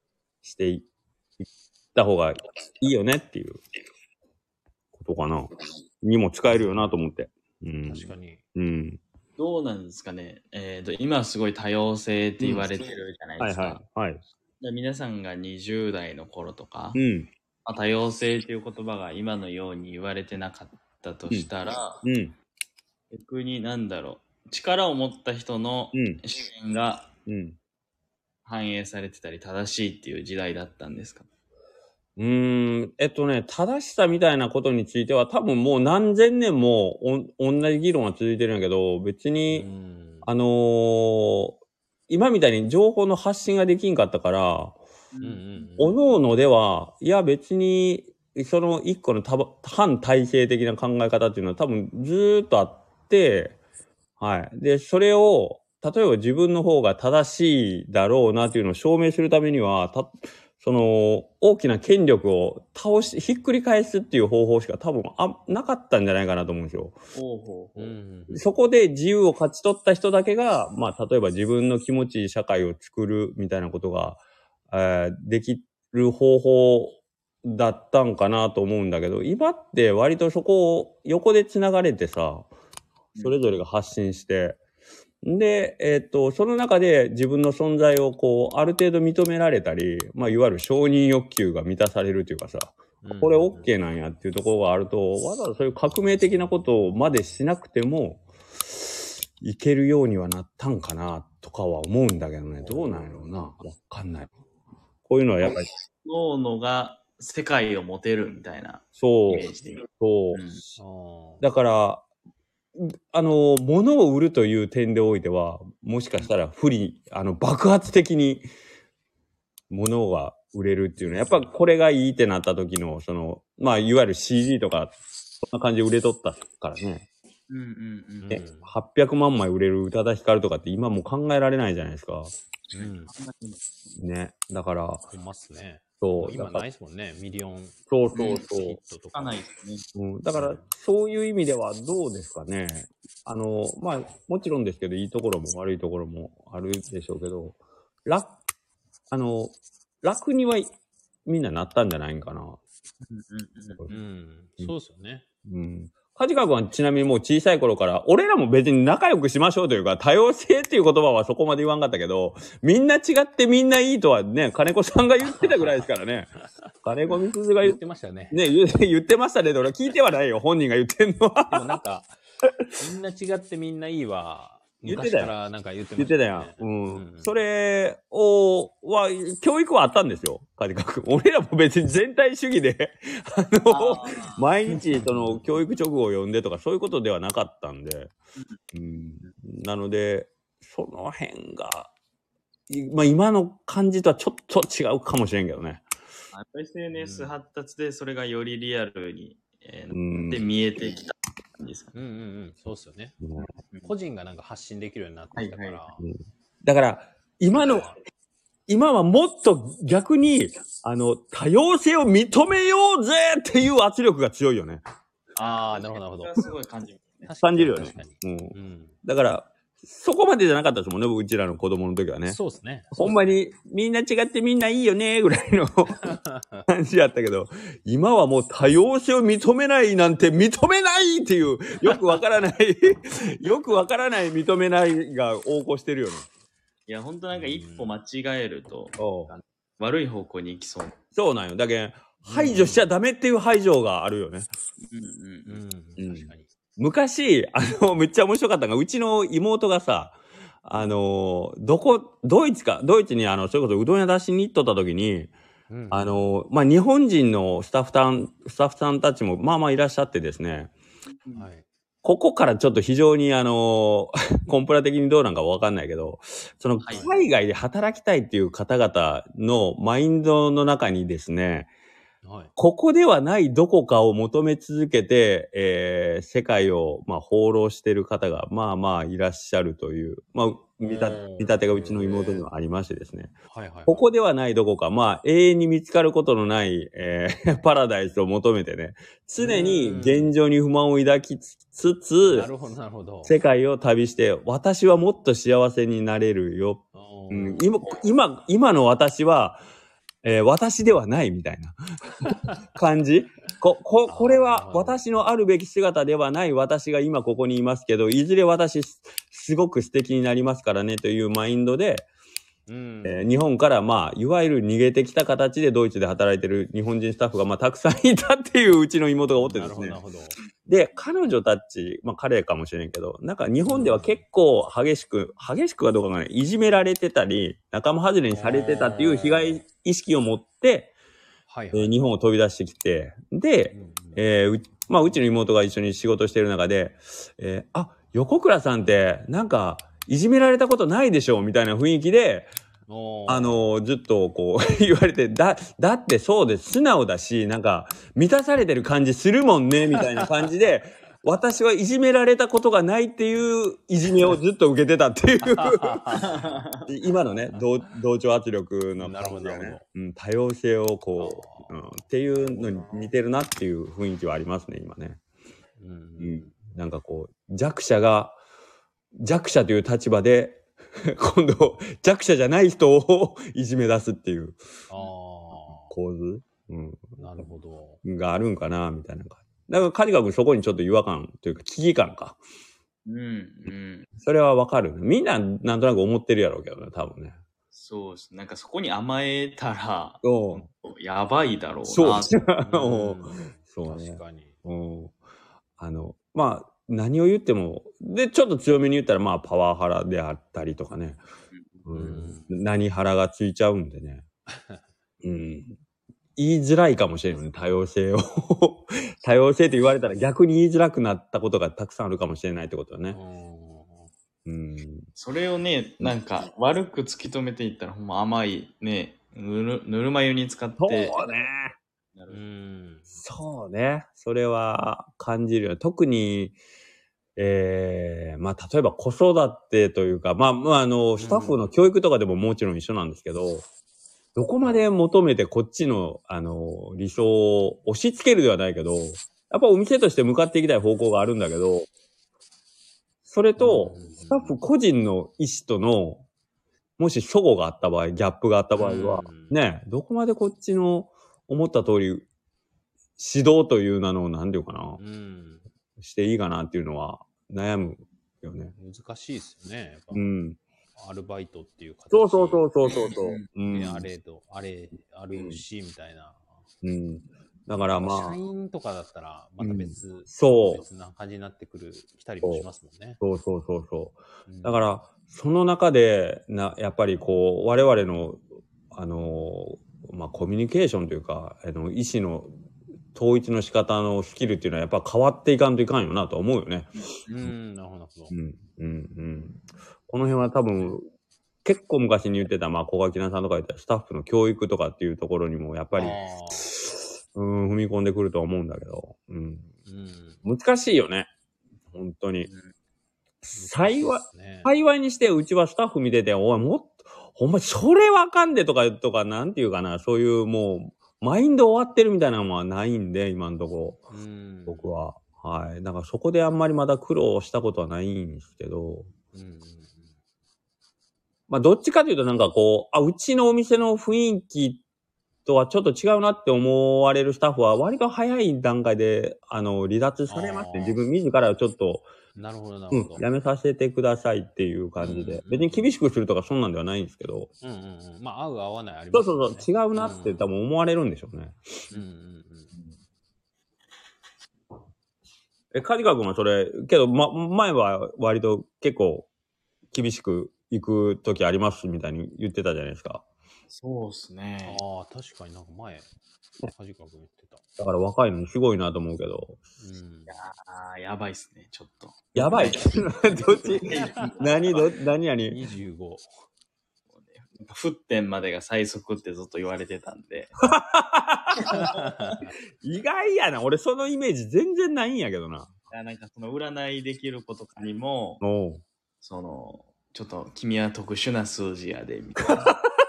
していいった方がいいよねっていうことかな。にも使えるよなと思って。うん。確かに。に。うん。どうなんですかね。えっ、と、今すごい多様性って言われてるじゃないはでいすか。はい。はい。で皆さんが20代の頃とか、うん。まあ、多様性っていう言葉が今のように言われてなかったとしたら、うん。逆に何だろう。力を持った人のうん。視点がうん。反映されてたり正しいっていう時代だったんですかうーん、えっとね、正しさみたいなことについては、多分もう何千年もおん同じ議論が続いてるんやけど、別に、うんあのー今みたいに情報の発信ができんかったから、ううんうん各々では、いや別に、その一個の多分反体制的な考え方っていうのは多分ずーっとあって、はい。で、それを、例えば自分の方が正しいだろうなっていうのを証明するためには、たその、大きな権力を倒し、ひっくり返すっていう方法しか多分あなかったんじゃないかなと思うんですよ。ほうほううんうほう。んそこで自由を勝ち取った人だけが、まあ、例えば自分の気持ちいい社会を作るみたいなことが、えーできる方法だったんかなと思うんだけど、今って割とそこを横で繋がれてさ、それぞれが発信して、で、えっと、その中で自分の存在をこう、ある程度認められたり、まあ、いわゆる承認欲求が満たされるというかさ、うんこれ OK なんやっていうところがあると、わざわざそういう革命的なことまでしなくても、いけるようにはなったんかな、とかは思うんだけどね。どうなんやろうな。わかんない。こういうのはやっぱり、脳のが世界を持てるみたいなイそうメ、ージで言うそうう。んあーだから、あの、物を売るという点でおいては、もしかしたら不利、あの、爆発的に物が売れるっていうのは、やっぱこれがいいってなった時の、その、まあ、いわゆる CD とか、そんな感じで売れとったからね。うんうんうん。ねね800万枚売れる宇多田ヒカルとかって今もう考えられないじゃないですか。うん、ね。だから、ほんまっすね。そう、今だかないらですもんね、ミリオンそうそうヒそうッ。トとつかか。ないですね。うん、だから、そういう意味ではどうですかね。あの、まあ、もちろんですけど、いいところも悪いところもあるでしょうけど、楽、あの、楽にはいみんななったんじゃないんかな。うんうんうん。うん、そうですよね。うん。カジカ君はちなみにもう小さい頃から、俺らも別に仲良くしましょうというか、多様性っていう言葉はそこまで言わんかったけど、みんな違ってみんないいとはね、金子さんが言ってたぐらいですからね。 金子みすずが言言っって、てましたね。ね、言って 言ってましたね。俺は聞いてはないよ。本人が言ってんのは。 でもなんか、みんな違ってみんないいは、言ってたよ昔からなんか言ってま言っしたてよたやん。うね、ん。うんそれを、は、教育はあったんですよ。カジカ君。俺らも別に全体主義で、あの、毎日、その、教育直後を読んでとか、そういうことではなかったんで、うん。なので、その辺が、いまあ今の感じとはちょっと違うかもしれんけどね。やっぱ SNS 発達でそれがよりリアルに、えーうん。で見えてきた感じですかね。うんうんうん、そうっすよね。うん個人がなんか発信できるようになってきたから。はいだから、今の、今はもっと逆に、あの、多様性を認めようぜっていう圧力が強いよね。ああ、なるほど、なるほそれどは。すごい感じますね。確か感にじるよね確かに。うん。うん。だから、そこまでじゃなかったですもんね、うちらの子供の時はね。そうですね。ほんまに、みんな違ってみんないいよね、ぐらいの感じやったけど、今はもう多様性を認めないなんて認めないっていう、よくわからない、よくわからない認めないが横行してるよね。いや、本当なんか一歩間違えるとおう悪い方向に行きそう。そうなんよ。だけん、排除しちゃダメっていう排除があるよね。うんううんん、うん確かに。昔、あの、めっちゃ面白かったのが、うちの妹がさ、あの、どこ、ドイツか、ドイツにあの、それこそうどん屋出しに行っとった時に、うんあの、まあ、日本人のスタッフさん、スタッフさんたちも、まあまあいらっしゃってですね、はい。ここからちょっと非常にあの、 コンプラ的にどうなんかわかんないけど、そのはい海外で働きたいっていう方々のマインドの中にですね、はい。ここではないどこかを求め続けて、えー世界を、まあ、放浪してる方が、まあまあいらっしゃるという、まあ、見立うん見立てがうちの妹にはありましてですね。はいはい。ここではないどこか、まあ、永遠に見つかることのない、えー パラダイスを求めてね、常に現状に不満を抱きつつな、るほど、なるほど。世界を旅して、私はもっと幸せになれるよ。おうーん、今、今、今の私は、えー私ではないみたいな感じこ、こ、これは私のあるべき姿ではない私が今ここにいますけど、いずれ私す、すごく素敵になりますからねというマインドで、うん。えー日本からまあ、いわゆる逃げてきた形でドイツで働いてる日本人スタッフがまあ、たくさんいたっていううちの妹がおってなでするほど、ねなる。ほど。で、彼女たち、まあ彼かもしれんけど、なんか日本では結構激しく、激しくはどうかがない、いじめられてたり、仲間外れにされてたっていう被害意識を持って、はいえはい。ー日本を飛び出してきて、でう、んうんえーうまあうちの妹が一緒に仕事してる中で、えーあ、横倉さんって、なんか、いじめられたことないでしょみたいな雰囲気で、おーあの、ずっとこう 言われて、だ、だってそうです。素直だし、なんか、満たされてる感じするもんね、みたいな感じ で、私はいじめられたことがないっていういじめをずっと受けてた っていう、今のね、同同調圧力のなるほ感どじがなるねほ、うん、多様性をこう、うん、っていうのに似てるなっていう雰囲気はありますね、今ね。うんううんん、なんかこう、弱者が、弱者という立場で、 今度、弱者じゃない人をいじめ出すっていう。あ構図、うん、あ、なる ほど。があるんかな、みたいな感じ。だから、カジカ君そこにちょっと違和感というか、危機感か。うんうん。それはわかる。みんな、なんとなく思ってるやろうけどね、多分ね。そうです。なんかそこに甘えたら、そやばいだろうな。そうううんん。そうね確。かに。うん。あの、まあ、何を言っても、で、ちょっと強めに言ったら、まあ、パワハラであったりとかね。うん。何ハラがついちゃうんで ね。うん。言いづらいかもしれないね、多様性を。 多様性って言われたら逆に言いづらくなったことがたくさんあるかもしれないってことだね。ううん。それをね、なんか悪く突き止めていったら、ほんま甘いね、ぬるぬるま湯に使っそうて、ね。なるん。そうね。それは感じるよ。特に、えー、まあ、例えば子育てというか、まあ、まあ、あの、スタッフの教育とかでももちろん一緒なんですけど、どこまで求めてこっちの、あの、理想を押し付けるではないけど、やっぱお店として向かっていきたい方向があるんだけど、それとうん、スタッフ個人の意思との、もし齟齬があった場合、ギャップがあった場合は、うんねえ、どこまでこっちの思った通り、指導という名の、なんていうかなう、ん。していいかなっていうのは悩むよね。難しいですよね。やっぱうん。アルバイトっていう形そうそうそうそうそうそう。うでん。あれと、あれ、あるし、みたいな。うん。だからま社あ、員とかだったら、また別、そう別な感じになってくる、来たりもしますもんね。そうそうそうそう。うんだから、その中で、な、やっぱりこう、我々の、あのー、まあ、コミュニケーションというか、あの、意思の統一の仕方のスキルっていうのはやっぱ変わっていかんといかんよなと思うよね。うん、なるほど、なるほどう。ん、うん、うん。この辺は多分、結構昔に言ってた、まあ、小垣菜さんとか言ったスタッフの教育とかっていうところにも、やっぱり、あうん、踏み込んでくるとは思うんだけど、うん。ーうん。難しいよね。本当に。幸い、そうですね幸いにして、うちはスタッフ見てて、おい、もっと、ほんま、それわかんでとか、とか、なんていうかな、そういうもう、マインド終わってるみたいなのはないんで、今のところ、うん。僕は。はい。だからそこであんまりまだ苦労したことはないんですけど、うん。うん。まあ、どっちかというとなんかこう、あ、うちのお店の雰囲気とはちょっと違うなって思われるスタッフは、割と早い段階で、あの、離脱されまして、あー自分自らちょっと、なるほど、なうるんほど。、やめさせてくださいっていう感じうんで、別に厳しくするとかそんなんではないんですけど、うんうんうん。まあ、合う合わないあそりまうすよそねうそう、違うなって多分思われるんでしょうね。うんうんうんうん。え、カジカ君はそれ、けど、ま、前は割と結構厳しく行く時ありますみたいに言ってたじゃないですか。そうですね。ああ、確かになんか前、梶川君言ってた。だから若いのにすごいなと思うけど。うん。ああ、やばいっすね、ちょっと。やばい。 どっち 何ど、何何 25。なんか沸点までが最速ってずっと言われてたんで。意外やな。俺そのイメージ全然ないんやけどな。あなんかその占いできる子とかにも、おうその、ちょっと君は特殊な数字やで、みたいな。